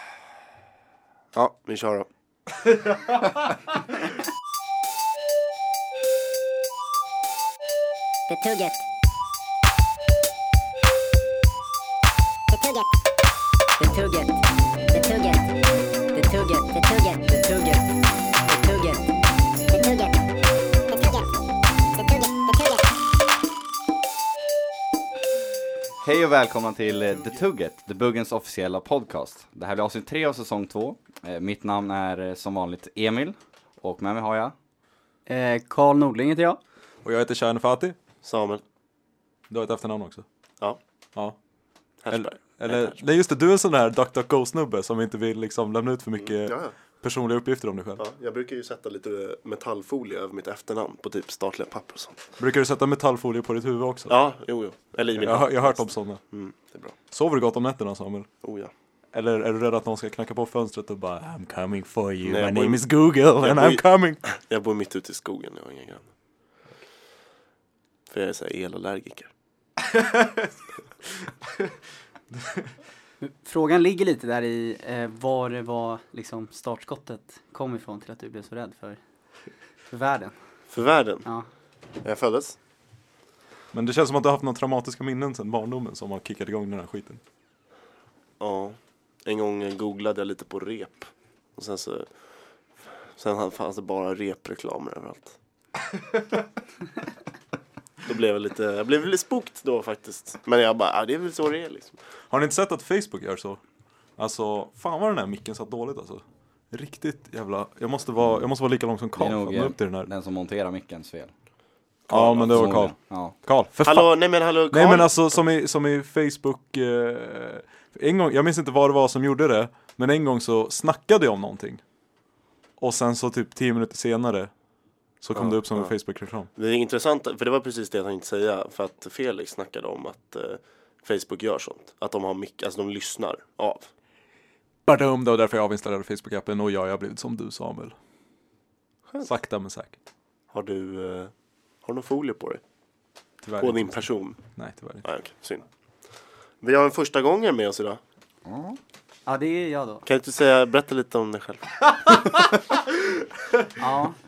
Ja, vi kör då. Betugget. Betugget. Betugget. Betugget. Betugget. Betugget. Betugget. Betugget. Betugget. Betugget. Betugget. Betugget. Hej och välkomna till eh, The Tugget, The Buggens officiella podcast. Det här blir avsnitt tre av säsong två. Eh, Mitt namn är eh, som vanligt Emil och med mig har jag Eh, Karl Nordling heter jag. Och jag heter Shahin Fatih. Samuel. Du har ett efternamn också. Ja. Ja. Hashberg. Eller, eller, nej just det, du är en sån här DuckDuckGo-snubbe som inte vill liksom lämna ut för mycket Mm, Ja, ja. personliga uppgifter om dig själv. Ja, jag brukar ju sätta lite metallfolie över mitt efternamn på typ statliga papper och sånt. Brukar du sätta metallfolie på ditt huvud också? Ja, jo, jo. Eller i min Jag, har- jag har hört om sådana. Mm, det är bra. Sover du gott om nätterna Samuel? Oh ja. Eller är du rädd att någon ska knacka på fönstret och bara I'm coming for you, Nej, jag my bor i- name is Google and bor i- I'm coming. Jag bor mitt ute i skogen, jag har inga grannar. För jag är så här elallergiker. Frågan ligger lite där i eh, var det var liksom startskottet kom ifrån till att du blev så rädd för, för världen. För världen, Ja. när jag föddes. Men det känns som att du har haft några traumatiska minnen sedan barndomen som har kickat igång den här skiten. Ja. En gång googlade jag lite på rep. Och sen så... Sen fanns det bara repreklamer överallt. Då blev jag lite, jag blev lite spooked då faktiskt. Men jag bara, ah, det är väl så det är liksom. Har ni inte sett att Facebook gör så? Alltså, fan vad den här micken satt dåligt alltså. Riktigt jävla, jag måste vara, jag måste vara lika lång som det är Karl för att nog nå eh, upp till den här. den som monterar mickens fel. Ja men det var Karl. Förmodligen. Ja. Karl, för fan. Hallå, nej men hallå Carl. Nej men alltså som i, som i Facebook, eh, en gång, jag minns inte vad det var som gjorde det, men en gång så snackade jag om någonting. Och sen så typ 10 minuter senare så kom Ja, det upp som en ja. Facebook-reklam. Det är intressant, för det var precis det jag tänkte säga. För att Felix snackade om att eh, Facebook gör sånt. Att de har mycket, alltså de lyssnar av. Badum, det var därför jag avinstallerade Facebook-appen och ja, jag har blivit som du Samuel. Sakta men säkert. Har du, eh, har du någon folie på dig? Tyvärr. På inte. din person? Nej, tyvärr inte. Nej okej, synd. Vi har en första gången med oss idag. ja, det är jag då. Kan inte du säga, berätta lite om dig själv? Ja.